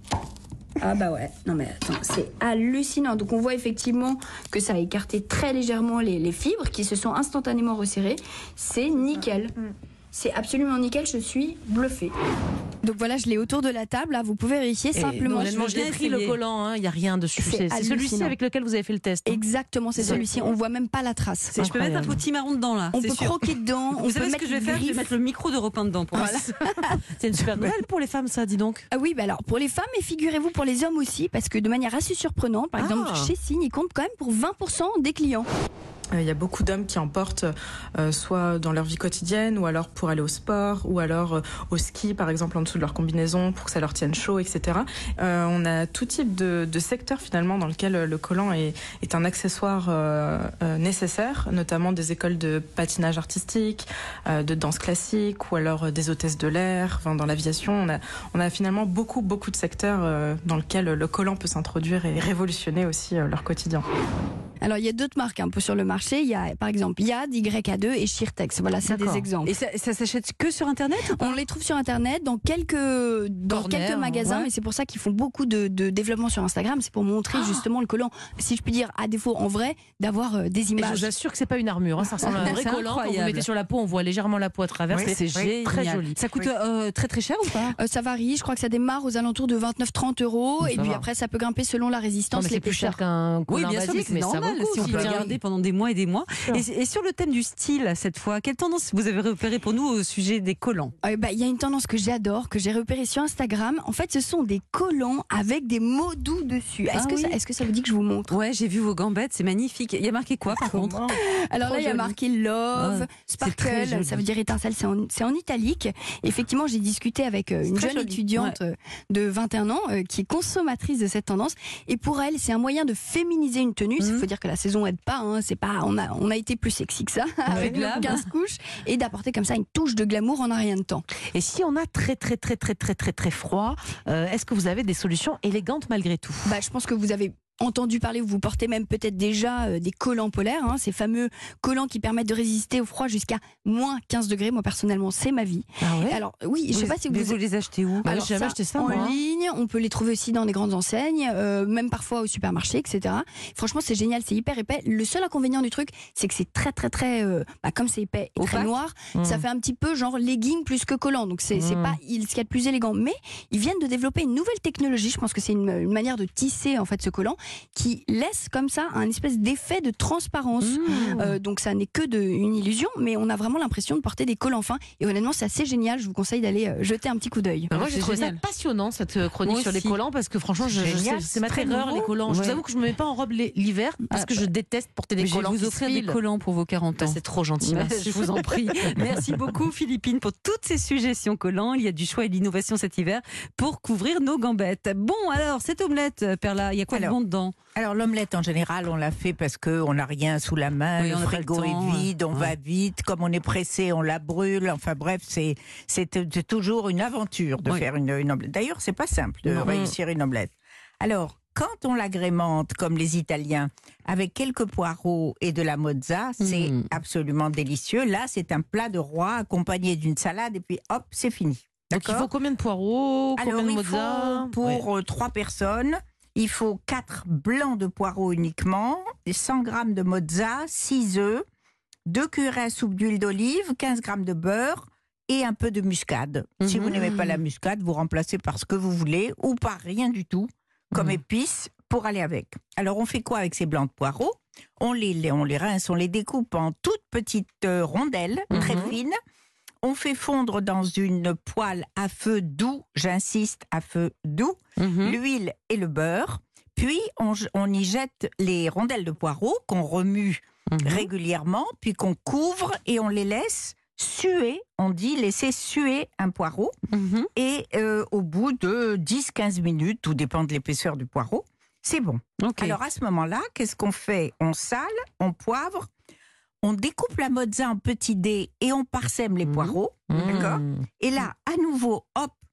Ah bah ouais, non mais attends, c'est hallucinant. Donc on voit effectivement que ça a écarté très légèrement les, les fibres qui se sont instantanément resserrées. C'est nickel. C'est absolument nickel, je suis bluffée. Donc voilà, je l'ai autour de la table, là, vous pouvez vérifier Et simplement. honnêtement, je l'ai pris le collant, il n'y a rien dessus. C'est celui-ci avec lequel vous avez fait le test. hein. Exactement, c'est celui-ci. On voit même pas la trace. C'est- Je peux mettre un Incroyable. potimarron dedans là, On c'est peut sûr. croquer dedans, on Vous peut savez ce que je vais faire Je vais mettre le micro de repas dedans pour Voilà. C'est une super nouvelle pour les femmes, ça, dis donc. Ah oui, bah alors pour les femmes, et figurez-vous pour les hommes aussi, parce que de manière assez surprenante, par Ah. exemple, chez Signe, ils comptent quand même pour 20% des clients. Euh, Il y a beaucoup d'hommes qui en portent euh, soit dans leur vie quotidienne ou alors pour aller au sport ou alors euh, au ski par exemple en dessous de leur combinaison pour que ça leur tienne chaud etc. Euh, on a tout type de, de secteur finalement dans lequel euh, le collant est, est un accessoire nécessaire, notamment des écoles de patinage artistique, de danse classique ou alors des hôtesses de l'air, enfin, dans l'aviation. On a, on a finalement beaucoup beaucoup de secteurs dans lesquels le collant peut s'introduire et révolutionner aussi leur quotidien. Alors il y a d'autres marques un peu sur le marché. Il y a par exemple Yad, YA2 et Shirtex. Voilà, c'est des exemples. Et ça, ça s'achète que sur internet On les trouve sur internet dans quelques dans Corner, quelques magasins, ouais. mais c'est pour ça qu'ils font beaucoup de, de développement sur Instagram. C'est pour montrer Ah. justement le collant. Si je puis dire, à défaut en vrai, d'avoir euh, des Et je images. vous assure que c'est pas une armure, hein, ça ressemble à un vrai collant. Quand vous mettez sur la peau, on voit légèrement la peau à travers. Oui, c'est très joli. Ça coûte euh, très très cher ou pas? Euh, ça varie. Je crois que ça démarre aux alentours de 29-30 euros, Ça et puis va. après ça peut grimper selon la résistance, c'est plus cher qu'un collant bien sûr, mais basique, mais ça. Beaucoup si on peut la tiens. garder pendant des mois et des mois. Et, et sur le thème du style, cette fois, quelle tendance vous avez repéré pour nous au sujet des collants? Euh, bah, Il y a une tendance que j'adore, que j'ai repérée sur Instagram. En fait, ce sont des collants avec des mots doux dessus. Est-ce Ah que, oui ça- est-ce que ça vous dit que je vous montre? Ouais, j'ai vu vos gambettes, c'est magnifique. Il y a marqué quoi par contre? Alors là, il y a marqué Love, Ah, Sparkle, ça veut dire étincelle, c'est en, italique. Effectivement, j'ai discuté avec euh, une jeune joli. étudiante euh, de 21 ans euh, qui est consommatrice de cette tendance. Et pour elle, c'est un moyen de féminiser une tenue. Il Mhm. faut dire que la saison aide pas. hein. C'est pas, on a, on a été plus sexy que ça avec nos glam. 15 couches et d'apporter comme ça une touche de glamour en un rien de temps. Et si on a très très très très très très très froid, euh, est-ce que vous avez des solutions élégantes malgré tout? Bah, je pense que vous avez entendu parler, vous portez même peut-être déjà euh, des collants polaires, hein, ces fameux collants qui permettent de résister au froid jusqu'à moins 15 degrés. Moi personnellement, c'est ma vie. Ah ouais Alors oui, je sais pas si vous vous les achetez où Bah, Alors j'ai jamais acheté ça, en moi. ligne, on peut les trouver aussi dans des grandes enseignes, euh, même parfois au supermarché, etc. Franchement, c'est génial, c'est hyper épais. Le seul inconvénient du truc, c'est que c'est très très très, euh, bah, comme c'est épais et très noir, Mmh. ça fait un petit peu genre legging plus que collant. Donc c'est c'est Mm. pas il- ce qu'il y a de plus élégant. Mais ils viennent de développer une nouvelle technologie. Je pense que c'est une, une manière de tisser en fait ce collant qui laisse comme ça un espèce d'effet de transparence. Mmh. Euh, donc ça n'est que de, une illusion, mais on a vraiment l'impression de porter des collants fins. Et honnêtement, c'est assez génial. Je vous conseille d'aller euh, jeter un petit coup d'œil. Bah, moi, j'ai trouvé génial. ça passionnant cette euh, chronique Moi sur les collants parce que franchement, je, je c'est ma terreur les collants. Je vous avoue que je me mets pas en robe l'hi- l'hiver parce Ah, que je déteste porter des Mais je vais collants. vous qui offrir des collants pour vos 40 Bah, ans. c'est trop gentil. Bah, merci. je vous en prie. Merci beaucoup Philippine pour toutes ces suggestions collants. Il y a du choix et de l'innovation cet hiver pour couvrir nos gambettes. Bon alors, cette omelette, Perla, il y a quoi de Alors, bon Alors l'omelette en général, on la fait parce que on n'a rien sous la main, Oui, le frigo temps, est vide, on ouais. va vite, comme on est pressé, on la brûle. Enfin bref, c'est c'est toujours une aventure de Oui. faire une, une omelette. D'ailleurs, c'est pas simple de Non. réussir une omelette. Alors quand on l'agrémente comme les Italiens avec quelques poireaux et de la mozza, c'est Mm. absolument délicieux. Là, c'est un plat de roi accompagné d'une salade et puis hop, c'est fini. Donc il faut combien de poireaux alors, Combien de il mozza faut, pour euh, trois personnes, il faut 4 blancs de poireaux uniquement, et 100 grammes de mozza, 6 œufs, 2 cuillères à soupe d'huile d'olive, 15 grammes de beurre et un peu de muscade. Si Mhm. vous n'aimez pas la muscade, vous remplacez par ce que vous voulez ou par rien du tout, comme Mhm. épices pour aller avec. Alors, on fait quoi avec ces blancs de poireaux? On les, les- on les rince, on les découpe en toutes petites euh, rondelles, très Mhm. fines. On fait fondre dans une poêle à feu doux, j'insiste, à feu doux, Mhm. l'huile et le beurre. Puis on, on y jette les rondelles de poireaux qu'on remue Mhm. régulièrement, puis qu'on couvre et on les laisse suer. On dit laisser suer un poireau. Mhm. Et euh, au bout de 10-15 minutes, tout dépend de l'épaisseur du poireau, c'est bon. Alors à ce moment-là, qu'est-ce qu'on fait? On sale, on poivre, on découpe la mozza en petits dés et on parsème les Mhm. poireaux. D'accord Mmh. Et là, à nouveau, hop,